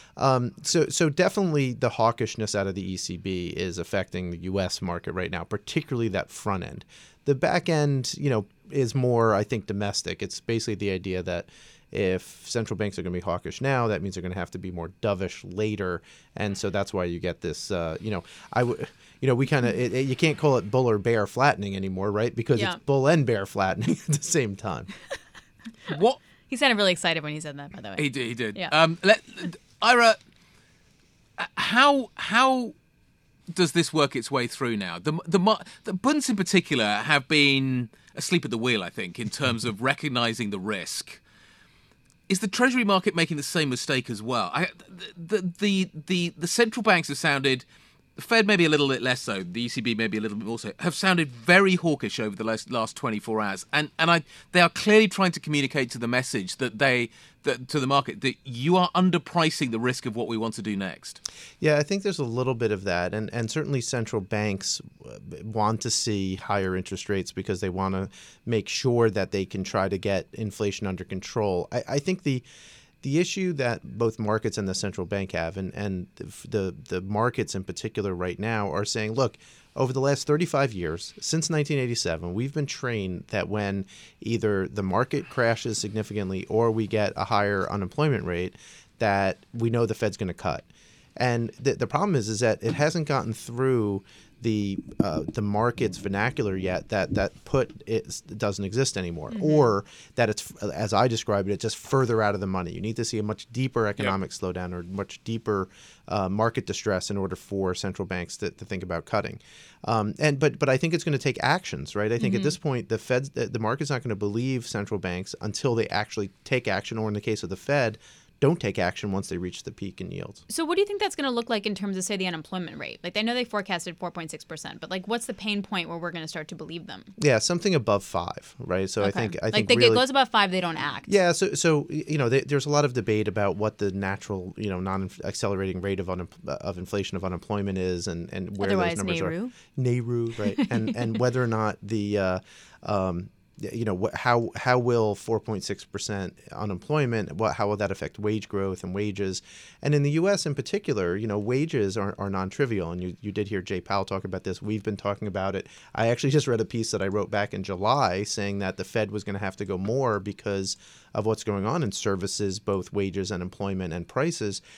Um, so, so definitely the hawkishness out of the ECB is affecting the U.S. market right now, particularly that front end. The back end, you know, is more, I think, domestic. It's basically the idea that if central banks are going to be hawkish now, that means they're going to have to be more dovish later, and so that's why you get this. Uh, you know, I would. You know, we kind of you can't call it bull or bear flattening anymore, right? Because Yeah. it's bull and bear flattening at the same time. What He sounded really excited when he said that, by the way. He did. He did. Yeah. Um, let, Ira, how how does this work its way through now? The the the Bunds in particular have been asleep at the wheel, I think, in terms of recognizing the risk. Is the Treasury market making the same mistake as well? I, the, the the the central banks have sounded. The Fed maybe a little bit less so. The ECB maybe a little bit more so. Have sounded very hawkish over the last, last 24 hours, and and I they are clearly trying to communicate to the message that they that to the market that you are underpricing the risk of what we want to do next. Yeah, I think there's a little bit of that, and and certainly central banks uh, want to see higher interest rates because they want to make sure that they can try to get inflation under control. I, I think the the issue that both markets and the central bank have, and and the the markets in particular right now are saying, look, over the last 35 years, since 1987, we've been trained that when either the market crashes significantly or we get a higher unemployment rate, that we know the Fed's going to cut. And the, the problem is, is that it hasn't gotten through the uh, the market's vernacular yet that that put it doesn't exist anymore, Mhm. or that it's as I described it, it's just further out of the money. You need to see a much deeper economic slowdown or much deeper uh, market distress in order for central banks to, to think about cutting. Um, and but but I think it's going to take actions, right? I think Mhm. at this point the Fed the, the market's not going to believe central banks until they actually take action, or in the case of the Fed, don't take action once they reach the peak in yields. So what do you think that's going to look like in terms of say the unemployment rate? Like they know they forecasted 4.6%, but like what's the pain point where we're going to start to believe them? Yeah, something above five, right? So I think I like think they really, it goes above 5, they don't act. Yeah, so so you know, there- there's a lot of debate about what the natural, you know, non-accelerating rate of un- of inflation of unemployment is, and and where Otherwise, those numbers NAIRU. are. NAIRU, right? and and whether or not the, uh, um, you know, wh- how how will 4.6 percent unemployment, what how will that affect wage growth and wages? And in the U.S. in particular, you know, wages are, are non-trivial, and you you did hear Jay Powell talk about this. We've been talking about it. I actually just read a piece that I wrote back in July saying that the Fed was going to have to go more because of what's going on in services, both wages and employment and prices.